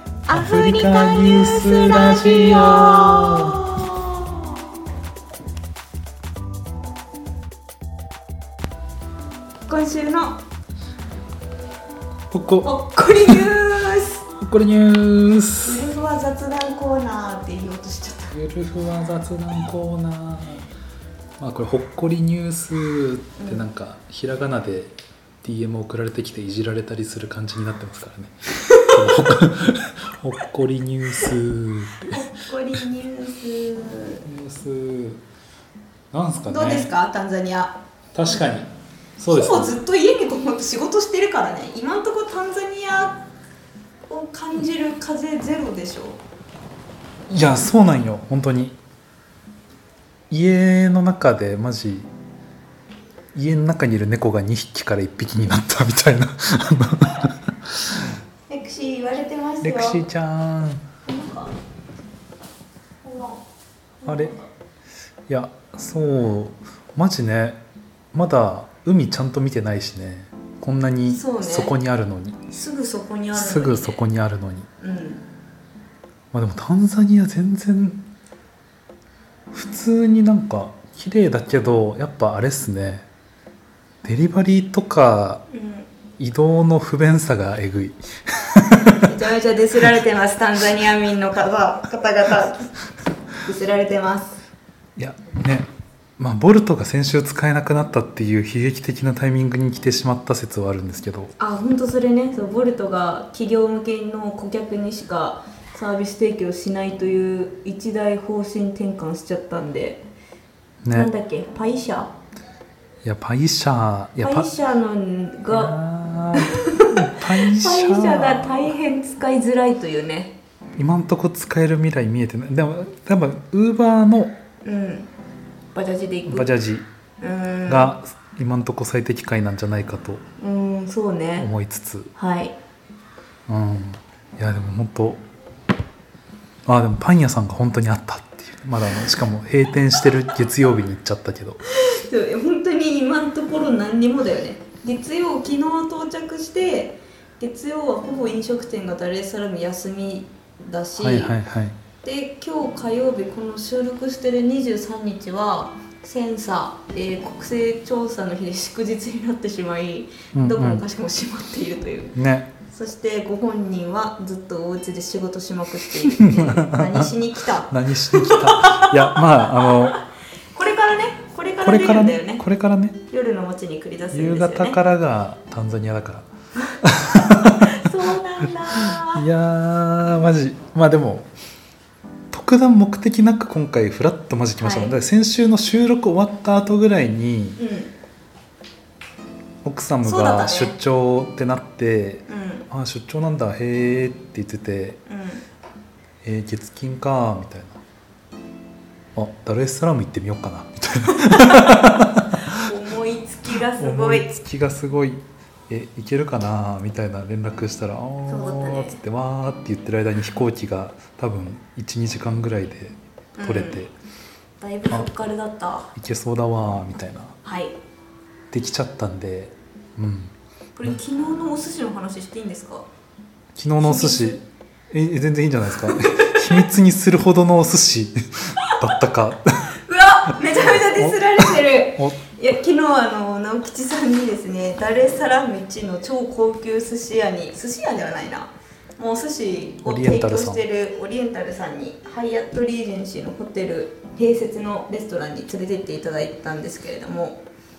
アフリカニュースラジ今週のほっこ、ほっこりニュースほっこりニュース。ゆるふわ雑談コーナーって言おうとしちゃったゆるふわ雑談コーナー。まあ、これほっこりニュースって、なんか、ひらがなで。DM 送られてきていじられたりする感じになってますから ね。ほっこりニュースって。ほっこりニュースニュース。なんすか ね。どうですかタンザニア確かに。そうです、ほぼね。ずっと家にこもって仕事してるからね今んとこタンザニアを感じる風ゼロでしょいやそうなんよ本当に家の中でマジ家の中にいる猫が2匹から1匹になったみたいなあレクシー言われてまのすレよクシーちゃんなんかほらあれいやそうマジねまだ海ちゃんと見てないしねこんなにそうねそこにあるのに、すぐそこにあるのにねすぐそこにあるのにうんまあでもタンザニア全然普通になんか綺麗だけどやっぱあれっすねデリバリーとかうん移動の不便さがえぐいめちゃめちゃディスられて ますタンザニア民の方々ディスられてますいやねまあボルトが先週使えなくなったっていう悲劇的なタイミングに来てしまった説はあるんですけどあ本当それねそうボルトが企業向けの顧客にしかサービス提供しないという一大方針転換しちゃったんで、なんねだっけパイシャいやパイシャーいやパイシャのがあーパイシパイシャャがー大変使いづらいというね今んとこ使える未来見えてないでも多分ウーバーのうんバジャジで行くバジャジうんが今のとこ最適解なんじゃないかとうんそうね思いつつ、はいうん、いやでも本当あでもパン屋さんが本当にあったっていうまだあのしかも閉店してる月曜日に行っちゃったけどそう本当に今のところ何にもだよね月曜昨日到着して月曜はほぼ飲食店が誰さらも休みだし、はいはいはいで今日火曜日この収録してる23日はセンサー、えー国勢調査の日で祝日になってしまいうんうんどこもかしこも閉まっているという、ねそしてご本人はずっとお家で仕事しまくっているっていう 何しに来た何しに来た いやまああこれからねこれかのこら出れからるんだよねねこれからね夜の街に繰り出すんですよね夕方からがタンザニアだかそうなんだらいやーマジまあでも特段目的なく今回フラッとマジ来ましたもん、はいだから先週の収録終わった後ぐらいにう奥様そうだったねが出張ってなって、んうんあ出張なんだへえって言っててうえー、月金かみたいなあダルエスラム行ってみようかなみたいん思いつきがすなご思いいつきがすごいえ行けるかなみたいな連絡したら「あそうだったーねつって「わー」って言ってる間に飛行機が多分12時間ぐらいで取れて、うんだいぶロッカルだった行けそうだわーみたいなはいできちゃったんでうんこれ昨日のお寿司の話していいんですか昨日のお寿秘司密ええ全然いいんじゃないですか 秘密にするほどのお寿司 だったかうわめちゃめちゃディスられておるいや昨日あの直吉さんにですねダレサラム1の超高級寿司屋に寿司屋ではないなもうお寿司をオリエ提ンタ供ルさんしてるオリエンタルさんにハイアットリージェンシーのホテル併設のレストランに連れてっていただいたんですけれども